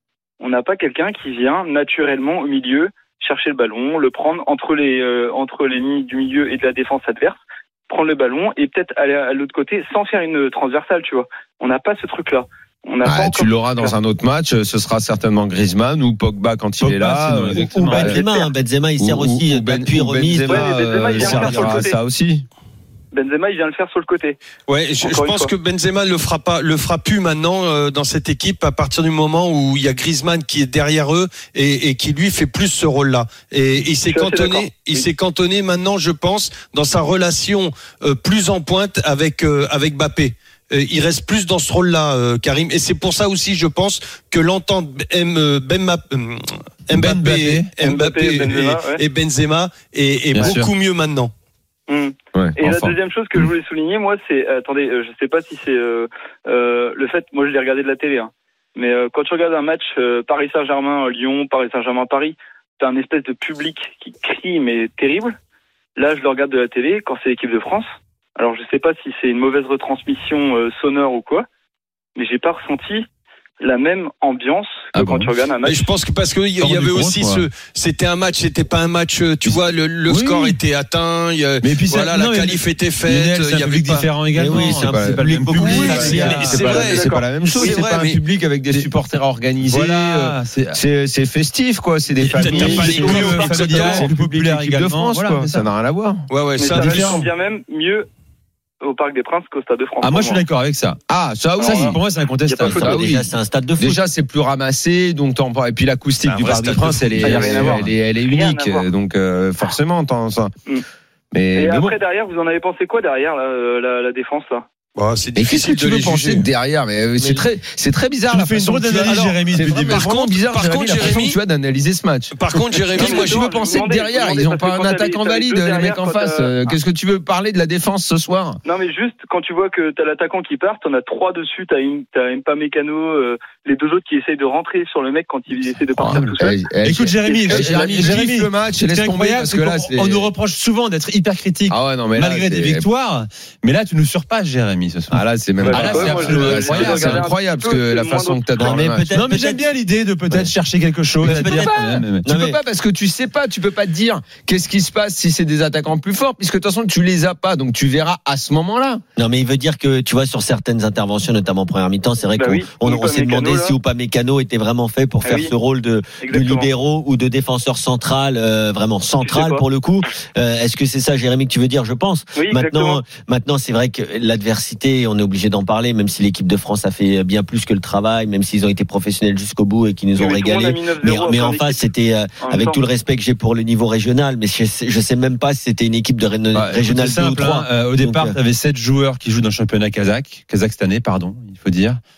on n'a pas quelqu'un qui vient naturellement au milieu chercher le ballon, le prendre entre les euh, entre les lignes du milieu et de la défense adverse, prendre le ballon et peut-être aller à l'autre côté sans faire une transversale, tu vois. On n'a pas ce truc-là. On n'a Ah, pas encore tu l'auras ce truc-là. dans un autre match. euh, Ce sera certainement Griezmann ou Pogba quand il Pogba, est là. sinon, euh, Ou exactement. Ben- Benzema, hein, Benzema, il ou- sert ou- aussi ou Ben- d'appui ou remise. Benzema, Ouais, mais Benzema, euh, il vient servira faire sur le à côté. ça aussi. Benzema, il vient le faire sur le côté. Ouais, je, je Encore une pense fois. que Benzema le fera pas, le fera plus maintenant euh, dans cette équipe à partir du moment où il y a Griezmann qui est derrière eux et, et qui lui fait plus ce rôle-là. Et il suis s'est assez d'accord. cantonné, il Oui. s'est cantonné maintenant, je pense, dans sa relation euh, plus en pointe avec euh, avec Mbappé. Euh, il reste plus dans ce rôle-là, euh, Karim. Et c'est pour ça aussi, je pense, que l'entente M- euh, Benma- euh, Mbappé, Mbappé, Mbappé, Mbappé, et- Benzema, ouais. et, Benzema est, est Bien beaucoup mieux maintenant. Hmm. Ouais, Et enfin. la deuxième chose que je voulais souligner, moi, c'est attendez, euh, je sais pas si c'est euh, euh, le fait. Moi, je l'ai regardé de la télé, hein. mais euh, quand tu regardes un match euh, Paris Saint-Germain euh, Lyon, Paris Saint-Germain Paris, t'as un espèce de public qui crie mais terrible. Là, je le regarde de la télé quand c'est l'équipe de France. Alors, je sais pas si c'est une mauvaise retransmission euh, sonore ou quoi, mais j'ai pas ressenti la même ambiance que Ah quand tu regardes un match. Mais je pense que parce qu'il y Rendu avait compte, aussi quoi. ce, c'était un match, c'était pas un match. euh, Tu vois, le, le score était atteint. il y a- Mais puis c'est- voilà, non, mais- la qualif était Lionel, faite. c'est un Il y avait public pas... différent également, Mais oui, c'est pas- le le même public, public. les gars, c'est c'est pas- pas- c'est d'accord. vrai, c'est pas la même chose. C'est C'est vrai, pas un mais- public avec des supporters organisés. Voilà, euh, c'est- c'est c'est festif quoi. C'est des T'as- t'as familles. pas les c'est couilles au comme, parc euh, Saint-Denis, familial, c'est c'est public populaire d'équipe de également, France voilà, quoi. c'est Ça ça. n'a rien à voir. Ouais, ouais, Mais c'est ça différent. reste bien même mieux au Parc des Princes qu'au Stade de France. Ah, moi, pour je suis d'accord avec ça. Ah, ça oui. Ça, c'est- pour moi, c'est Y a incontestable. pas photo. Ça, Ah oui. Déjà, c'est un stade de foot. Déjà, c'est plus ramassé, donc t'en parles. Et puis l'acoustique Ah, C'est un du vrai Parc des stade de Princes, foot. elle est, Ça, y a rien à voir. elle est, elle est Rien à unique. voir. Donc euh, forcément, t'en- ça. Mm. Mais, Et mais bon. après, derrière, vous en avez pensé quoi derrière là, euh, la, la défense là Bon, c'est Mais qu'est-ce que difficile tu de veux les penser juger. de derrière Mais euh, c'est Mais- très, c'est très bizarre. Tu la nous fais une façon drôle que tu as- d'analyse, Alors, Jérémy, c'est depuis le vraiment début. Par contre- bizarre. par Jérémy, contre, la façon Jérémy- que tu as d'analyser ce match. Par contre, Jérémy, Qu'est-ce moi, que je tu veux penser de demandez, derrière je Ils n'ont demandais, pas parce un que quand attaquant t'avais- t'avais valide, deux les mecs derrière, en quand, face. euh, Euh, Qu'est-ce que tu veux parler de la défense ce soir Non, mais juste quand tu vois que t'as l'attaquant qui part, t'en as trois dessus, t'as une, t'as Mpa Mécano, euh, les deux autres qui essayent de rentrer sur le mec quand il essaie de partir Ah, tout seul. Écoute, Jérémy, Eh, Jérémy, Jérémy, gifle le match, Ce qui est laisse tomber incroyable, parce c'est que là, qu'on on nous reproche souvent d'être hyper critique Ah ouais, non, mais là, malgré des c'est- victoires, mais là, tu nous surpasses, Jérémy, ce soir. Ah là, c'est même Ouais, pas- bah, là, ouais, c'est moi, absolument- je- c'est- je vais c'est regarder un euh, incroyable petit parce que peu, la c'est le façon moindre que t'as truc. dans le mais match. peut-être- Non, mais j'aime bien l'idée de peut-être Ouais. chercher quelque chose. Mais à dire peut-être- quand même, mais- Tu Non, peux mais- pas parce que tu sais pas, tu peux pas te dire qu'est-ce qui se passe si c'est des attaquants plus forts, puisque de toute façon tu les as pas, donc tu verras à ce moment-là. Non, mais il veut dire que, tu vois, sur certaines interventions, notamment en première mi-temps, c'est vrai Bah qu'on oui, on, on Upamecano, s'est demandé là. si ou pas Mécano était vraiment fait pour Ah faire oui. ce rôle de, de Exactement. libéraux ou de défenseur central, euh, vraiment central pas. pour le coup. Euh, Est-ce que c'est ça, Jérémy, que tu veux dire Je pense. Oui, Maintenant, exactement. maintenant, c'est vrai que l'adversité, on est obligé d'en parler, même si l'équipe de France a fait bien plus que le travail, même s'ils ont été professionnels jusqu'au bout et qu'ils nous Oui, ont mais tout le monde a régalés. mis 9-0 Mais, en mais fin en face, d'équipe. c'était euh, En même avec temps. tout le respect que j'ai pour le niveau régional, mais je sais, je sais même pas si c'était une équipe de ré- Bah, écoute, régionale c'est 2 Euh, ou simple, 3. hein. Euh, au Donc, départ, euh, tu avais 7 joueurs qui jouent dans le championnat kazakh, kazakh cette année, pardon, il faut dire.